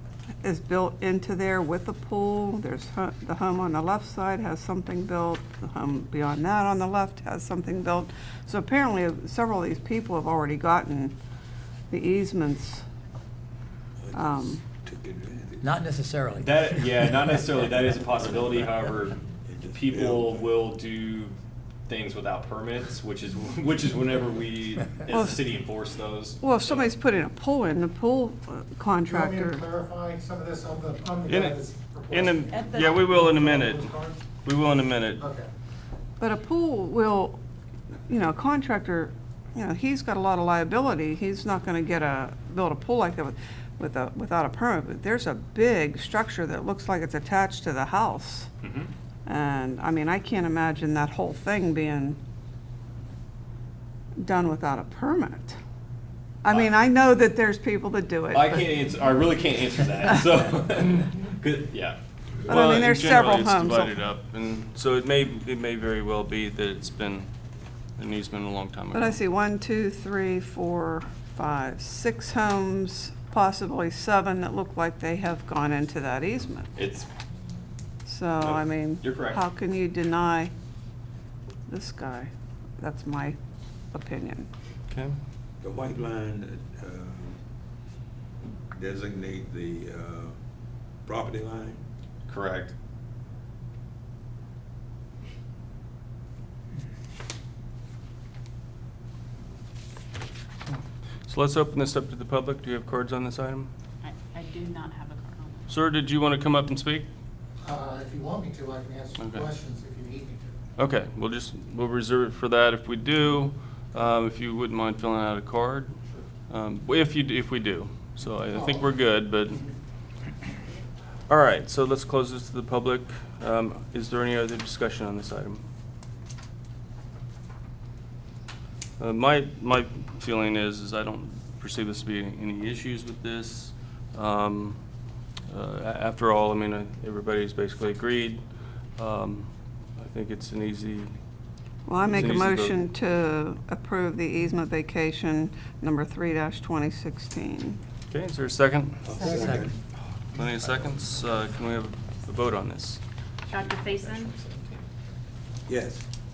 is built into there with the pool. There's, hu- the home on the left side has something built, the home beyond that on the left has something built. So apparently several of these people have already gotten the easements. Um, not necessarily. That, yeah, not necessarily. That is a possibility. However, people will do things without permits, which is which is whenever we, Well, as a city, enforce those. Well, if somebody's putting a pool in, the pool uh, Do you want me to contractor, clarify some of this on the, on the In guy a- that's In proposing? a, yeah, we will in a minute. We will in a minute. Okay. but a pool will, you know, a contractor, you know, he's got a lot of liability. He's not gonna get a, build a pool like that with, with a, without a permit. But there's a big structure that looks like it's attached to the house. Mhm. And, I mean, I can't imagine that whole thing being done without a permit. I mean, I know that there's people that do it. I but- can't answer. I really can't answer that. So, 'Cause- yeah. But I Well, mean, in there's general, several homes. It's divided up, and so it may, it may very well be that it's been an easement a long time ago. But I see one, two, three, four, five, six homes, possibly seven that look like they have gone into that easement. It's So, I mean. You're correct. How can you deny this guy? That's my opinion. Okay, The white line uh, designate the uh, property line? correct. so let's open this up to the public. Do you have cards on this item? I, I do not have a card on. Sir, did you want to come up and speak? Uh, if you want me to, I can answer Okay. questions if you need me to. Okay, we'll just, we'll reserve it for that if we do. Um, If you wouldn't mind filling out a card. Um, If you, if we do. So I I think we're good, but, all right, so let's close this to the public. Um, Is there any other discussion on this item? Uh, My, my feeling is, is I don't perceive this to be any- any issues with this. Um, uh, a- After all, I mean, uh, everybody's basically agreed. Um, I think it's an easy, Well, I make a Please vote. motion to approve the easement vacation number three dash twenty sixteen. okay, is there a second? Second. Plenty of seconds, Uh, can we have a vote on this? Dr. Faison, Yes.